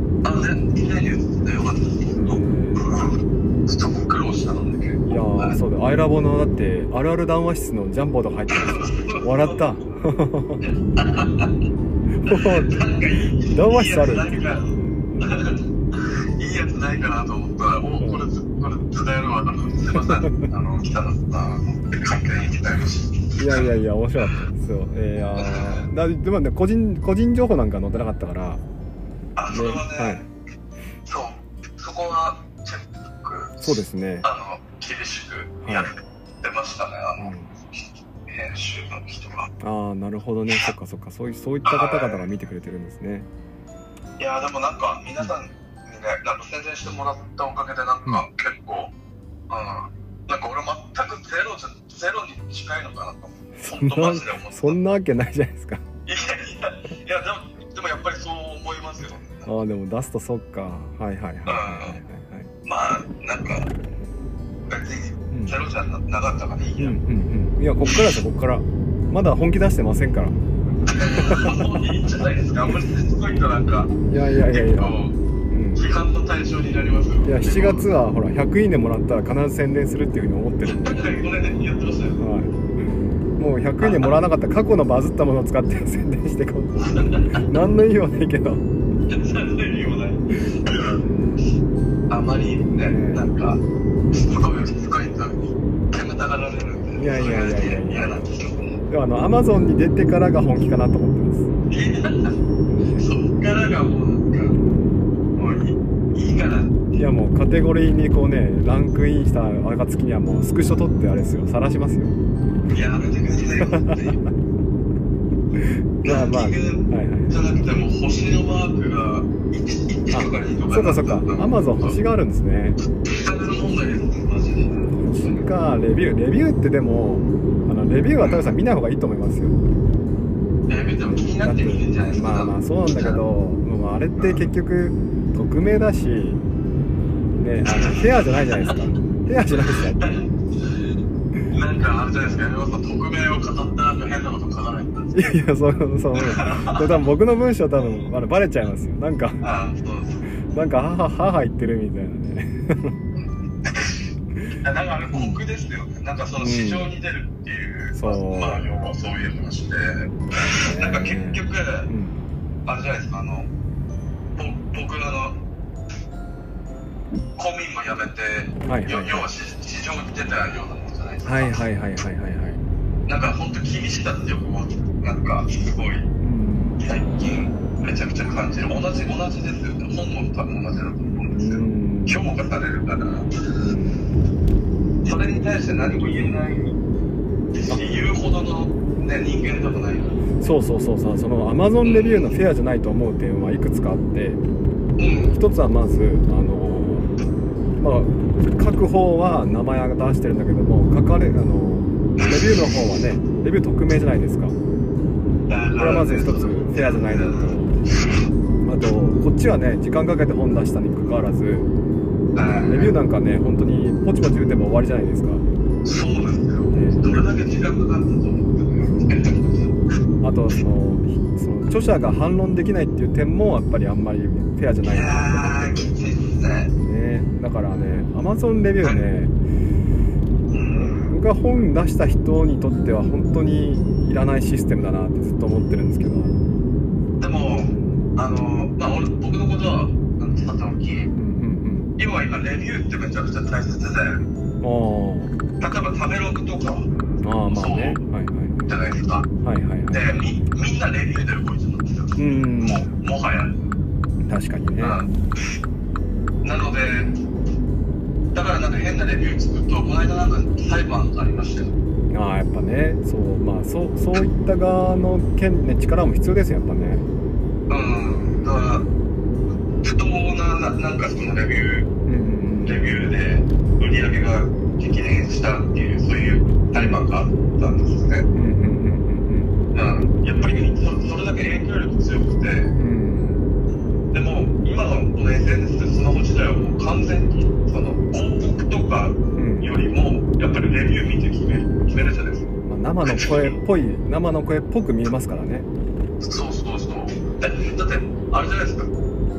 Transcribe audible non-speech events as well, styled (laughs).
あ、全然いないですね。よかったです。ちょっと苦労したので、いやーそうだアイラボのだってあるある談話室のジャンボード入ってました笑った (laughs) なんかいい、談話室あるいいやつないから、いいやつないかなと思ったら、おこれ、これ、伝えるわ、すいません、あの、北野さん、海外行きたいし、 (laughs) いやいやいや面白かったですよえーいやーだでもね個人個人情報なんか載ってなかったからあ、それはね、はいそう、そこはチェック、そうですね、あの、厳しくやってましたね、あの、編集の人が。うん、ああなるほどねそっかそっかそういそういった方々が見てくれてるんですねいやーでもなんか皆さんにねなんか宣伝してもらったおかげでなんか結構、うん、なんか俺全くゼロじゃゼロに近いのかなと思うそん本当マなジで思ったそんなわけないじゃないですかいやいやいやでもでもやっぱりそう思いますよああでも出すとそっかはいはいはいはいはいはいまあなんか別にうんゼロじゃななかったからいいうんうや、 (laughs) んうんいやこっからですよこっからまだ本気出してませんからいもういいんじゃないですかあんまりしつこいとなんかやいやいやい結構や、うん、批判の対象になりますよいや7月ははほら100いいねもらったら必ず宣伝するっていうふうに思ってるんで、これねやってましたよ (laughs) はい、もう100いいねもらわなかったら過去のバズったものを使って宣伝してこう何の意味もないけど全然理由もないあまりねなんかしつこいしつこいと煙たがられるんでいやいやいやいやそれが嫌なんですよでもあのアマゾンに出てからが本気かなと思ってまそっからがもうなんかもういいいいかなすいやもうカテゴリーにこうねランクインした暁にはもうスクショ撮ってあれですよ晒しますよやめてくださいよっていうまあまあランキングはいはいじゃなくてもう星のマークが 1, とか2とかそっかそっかアマゾン星ががあるんですねの問題ですマジで星かレビューレビューってでもあのレビューは多分さん見ない方がいいと思いますよえでも気になって見るんじゃないですかまあまあそうなんだけど、まあ、あれって結局匿名だしねあの (laughs) フェアじゃないじゃないですかフェアじゃないですかなんかあれじゃないですか、山本さん、匿名を語ったなんか変なこと書かないんだ。いやいやそうそうで多分僕の文章多分あれバレちゃいますよなんかああ、そうです。なんか母母言ってるみたいなねあなんかあれ、酷ですよね。なんかその市場に出るっていう、そうまあ、要はそういう話で、なんか結局、うんあれじゃないですか、あの、ぼ僕あの、公務員も辞めて、はいはいよ要は市市場に出たようなもんじゃないですか。はいはいはいはいはいはいなんか本当厳しさってよくわかんないなんかすごいうん最近めちゃくちゃ感じる。同じ、同じですよね。本も多分同じだと思うんですけど。うん評価されるから、それに対して何も言えない別に言うほどの、ね、人間でもないのにそうそうそうさそのアマゾンレビューのフェアじゃないと思う点はいくつかあってうん一つはまずあのまあ書く方は名前が出してるんだけども書かれあのレビューの方はねレビュー匿名じゃないですかこれはまず一つフェアじゃないなとあとこっちはね時間かけて本出したにもかかわらずレうんビューなんかね本当にポチポチ打てば終わりじゃないですかそうなんですよどれだけ時間かかったと思ってるのあとそのその著者が反論できないっていう点もやっぱりあんまりフェアじゃないいなやーきついっすねねだからね Amazon レビューねうん僕は本出した人にとっては本当にいらないシステムだなってずっと思ってるんですけど、うんでもあのまあ俺僕のことはなんて言った時うん要は今レビューってめちゃくちゃ大切でうん、あ例えば食べログとかーあーまあねはいはじゃないですかいはいはいではいみみんなレビューで動いてるんですようんもうもはや確かにねうんなので、だからなんか変なレビュー作ると、この間なんか裁判がありましたよ。ああやっぱねそうまあそうそういった側の権ね力も必要ですよやっぱねうん、だから、不当なななんかそのレビュうんうんー、レビューで売り上げが激減したっていう、そういう裁判があったんですよね。うんうんうんうん、やっぱりそそれだけ影響力強くて、うんうんでも今のこの SNS、スマホ自体はもう完全にその広告とかうんうんよりも、やっぱりレビュー見て決める決めるじゃないですか。まあ生の声っぽい生の声っぽく見えますからねそうそうそう。えだって、あれじゃないですか。